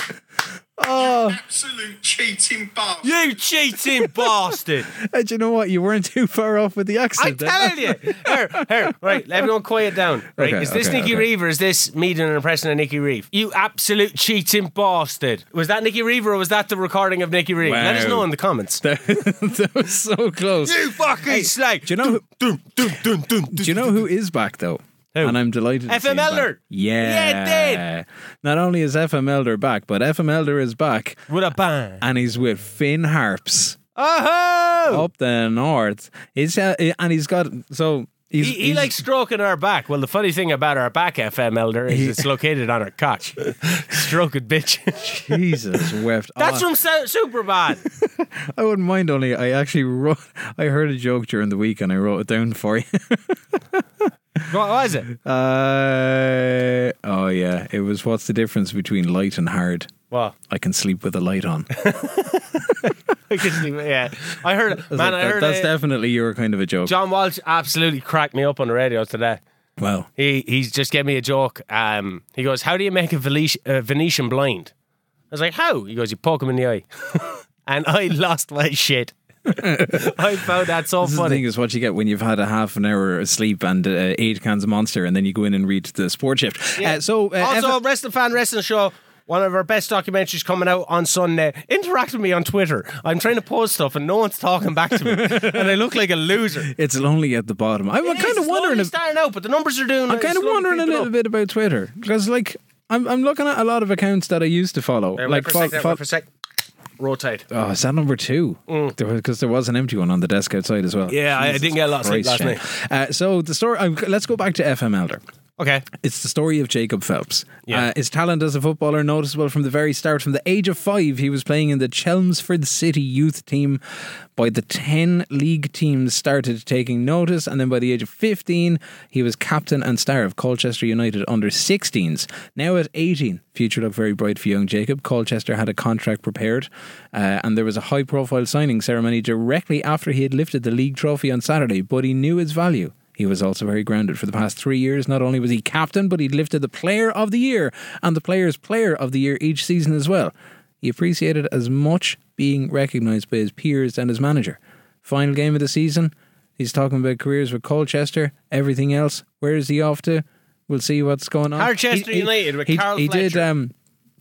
oh. Absolute cheating bastard. You cheating bastard! And you know what? You weren't too far off with the I'm accent. then. telling you. Here, here. Right, everyone quiet down. Right, Okay, is this okay, Nikki okay. Reeve or is this me doing an impression of Nikki Reeve? You absolute cheating bastard. Was that Nikki Reeve or was that the recording of Nikki Reeve? Let us Wow. know in the comments. that was so close. You fucking slag. do you know- Dum, dum, dum, dum, dum, Do you know who is back though? Who? And I'm delighted. to FM see him back. Elder. Yeah, Yeah, did. Not only is FM Elder back, but FM Elder is back, dum. With a bang. and he's with Finn Harps Oh! up the north. He's uh, and he's got so he's, He, he he's- likes stroking our back. Well, the funny thing about our back, FM Elder, is it's located on our cock. Stroke it, bitch. Jesus wept. That's Oh, from Su- Superbad. I wouldn't mind. Only I actually wrote. I heard a joke during the week, and I wrote it down for you. what was it? uh, oh yeah, it was. What's the difference between light and hard? Well, I can sleep with the light on. I guess he- yeah, I heard, man, Like, I that- heard that's it. definitely your kind of a joke. John Walsh absolutely cracked me up on the radio today. wow. He he's just gave me a joke. Um, he goes, "How do you make a Venetian, uh, Venetian blind?" I was like, "How?" He goes, "You poke him in the eye," and I lost my shit. I found that so This is the funny. thing is what you get when you've had a half an hour of sleep and uh, eight cans of Monster, and then you go in and read the sport shift. Uh, so uh, also, Evan- Wrestling Fan Wrestling Show, one of our best documentaries coming out on Sunday. Interact with me on Twitter. I'm trying to post stuff and no one's talking back to me. and I look like a loser. it's lonely at the bottom. I'm It is, kind of it's wondering. slowly If, starting out, but the numbers are doing. I'm kind of wondering a little bit about Twitter because, like, I'm I'm looking at a lot of accounts that I used to follow. like, for fo- a sec, fo- for a sec. Rotate. oh, is that number two? Because there, was- 'cause there was an empty one on the desk outside as well. Mm. Yeah, I- I Jesus didn't get a lot of sleep Christ, last Shane. Uh, so the story. I'm, let's go back to FM Elder. Okay. It's the story of Jacob Phelps. Yeah. Uh, his talent as a footballer noticeable from the very start. From the age of five, he was playing in the Chelmsford City youth team. By the ten league teams started taking notice, and then by the age of fifteen, he was captain and star of Colchester United under 16s. Now at eighteen, future looked very bright for young Jacob. Colchester had a contract prepared, uh, and there was a high-profile signing ceremony directly after he had lifted the league trophy on Saturday. But he knew his value. He was also very grounded for the past three years. Not only was he captain, but he lifted the player of the year and the player's player of the year each season as well. He appreciated as much being recognised by his peers and his manager. Final game of the season, he's talking about careers with Colchester, everything else. Where is he off to? We'll see what's going on. Colchester United with Carl he did. Fletcher. Um,